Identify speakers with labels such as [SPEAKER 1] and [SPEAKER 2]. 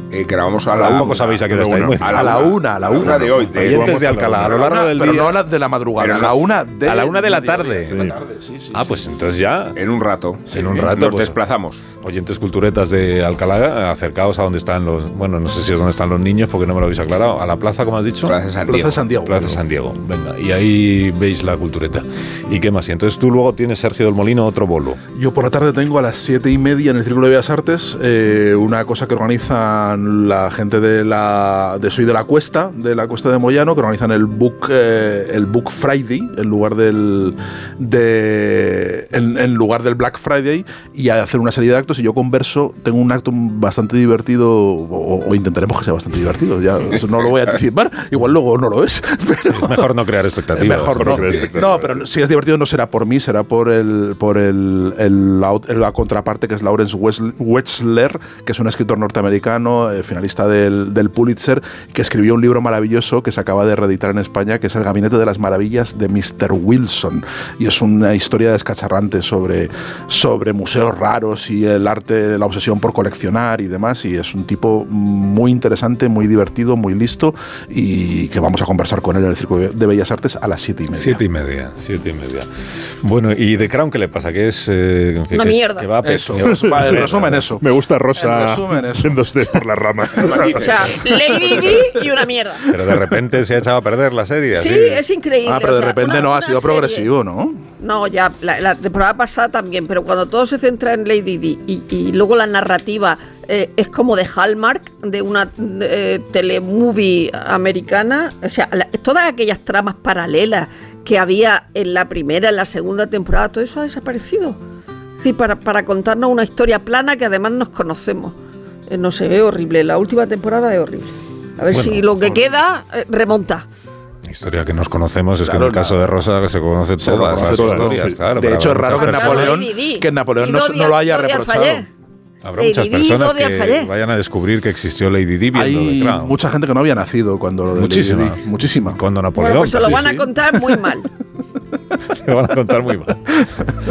[SPEAKER 1] Eh, grabamos a la
[SPEAKER 2] Tampoco
[SPEAKER 1] una.
[SPEAKER 2] sabéis a qué hora estáis.
[SPEAKER 1] bueno,
[SPEAKER 3] A la una, a la una.
[SPEAKER 1] de hoy. de-
[SPEAKER 2] Oyentes de Alcalá, a lo largo del
[SPEAKER 3] pero
[SPEAKER 2] día.
[SPEAKER 3] no a las de la madrugada, a la una de
[SPEAKER 2] a la una de la tarde.
[SPEAKER 3] De la tarde, sí, sí,
[SPEAKER 2] Ah, pues entonces ya.
[SPEAKER 1] En un rato.
[SPEAKER 2] En un rato,
[SPEAKER 1] Nos
[SPEAKER 2] pues-
[SPEAKER 1] desplazamos.
[SPEAKER 2] Oyentes culturetas de Alcalá, acercaos a donde están los. Bueno, no sé si es donde están los niños porque no me lo habéis aclarado. A la plaza, como has dicho.
[SPEAKER 1] Plaza de San
[SPEAKER 3] Plaza
[SPEAKER 1] Diego.
[SPEAKER 3] de San Diego.
[SPEAKER 2] Plaza San Diego, venga. Y ahí veis la cultureta. ¿Y qué más? Y entonces tú luego tienes, Sergio del Molino, otro bolo.
[SPEAKER 3] Yo por la tarde tengo a las siete y media en el Círculo de Bellas Artes eh, una cosa que organizan la gente de la de Soy de la Cuesta, de la Cuesta de Moyano, que organizan el Book eh, el Book Friday en lugar del de en, en lugar del Black Friday y a hacer una serie de actos y yo converso, tengo un acto bastante divertido o, o intentaremos que sea bastante divertido, ya no lo voy a anticipar, igual luego no lo es, pero
[SPEAKER 2] Es mejor no crear expectativas.
[SPEAKER 3] Mejor no.
[SPEAKER 2] crear expectativas.
[SPEAKER 3] No, pero si es divertido no será por mí, será por el por el, el- la, la contraparte que es Lawrence Wetzler, que es un escritor norteamericano, eh, finalista del, del Pulitzer, que escribió un libro maravilloso que se acaba de reeditar en España, que es El Gabinete de las Maravillas de Mr. Wilson. Y es una historia descacharrante sobre, sobre museos raros y el arte, la obsesión por coleccionar y demás. Y es un tipo muy interesante, muy divertido, muy listo y que vamos a conversar con él en el Circo de Bellas Artes a las siete y media.
[SPEAKER 2] Siete y media, siete y media. Bueno, ¿y de Crown qué le pasa? Que es... eh, que-
[SPEAKER 4] Una
[SPEAKER 2] que es-
[SPEAKER 4] mierda.
[SPEAKER 2] que va a pe-
[SPEAKER 3] Eso,
[SPEAKER 2] va-
[SPEAKER 3] en resumen eso.
[SPEAKER 5] Me gusta Rosa
[SPEAKER 3] En resumen, eso.
[SPEAKER 5] yéndose por las ramas.
[SPEAKER 4] O sea, Lady Di y una mierda.
[SPEAKER 2] Pero de repente se ha echado a perder la serie.
[SPEAKER 4] Sí,
[SPEAKER 2] así.
[SPEAKER 4] es increíble.
[SPEAKER 3] Ah, pero
[SPEAKER 4] o
[SPEAKER 3] de repente
[SPEAKER 4] una-
[SPEAKER 3] no ha sido
[SPEAKER 4] serie-
[SPEAKER 3] progresivo, ¿no?
[SPEAKER 4] No, ya, la, la temporada pasada también, pero cuando todo se centra en Lady Di y, y luego la narrativa eh, es como de Hallmark, de una eh, telemovie americana, o sea, la- todas aquellas tramas paralelas que había en la primera, en la segunda temporada, todo eso ha desaparecido. Sí, para, para contarnos una historia plana que además nos conocemos. Eh, no se ve horrible, la última temporada es horrible. A ver
[SPEAKER 2] Bueno,
[SPEAKER 4] si lo que
[SPEAKER 2] horrible.
[SPEAKER 4] queda eh, remonta.
[SPEAKER 2] Historia que nos conocemos es que
[SPEAKER 3] Claro,
[SPEAKER 2] en el caso de Rosa se conoce
[SPEAKER 3] Se
[SPEAKER 2] todas
[SPEAKER 3] conoce
[SPEAKER 2] las
[SPEAKER 3] todo,
[SPEAKER 2] historias.
[SPEAKER 5] sí.
[SPEAKER 2] claro,
[SPEAKER 3] de hecho, es raro que Napoleón, que Napoleón no, no lo haya reprochado.
[SPEAKER 2] Habrá
[SPEAKER 4] Lady
[SPEAKER 2] muchas personas que
[SPEAKER 4] fallé.
[SPEAKER 2] vayan a descubrir que existió Lady Di viendo
[SPEAKER 3] Hay
[SPEAKER 2] Crown.
[SPEAKER 3] mucha gente que no había nacido cuando lo de
[SPEAKER 2] Muchísima.
[SPEAKER 3] Lady Di. Muchísima.
[SPEAKER 2] Cuando Napoleón.
[SPEAKER 4] Bueno, pues se lo
[SPEAKER 2] sí,
[SPEAKER 4] van
[SPEAKER 2] sí.
[SPEAKER 4] a contar muy mal.
[SPEAKER 2] Se van a contar muy mal.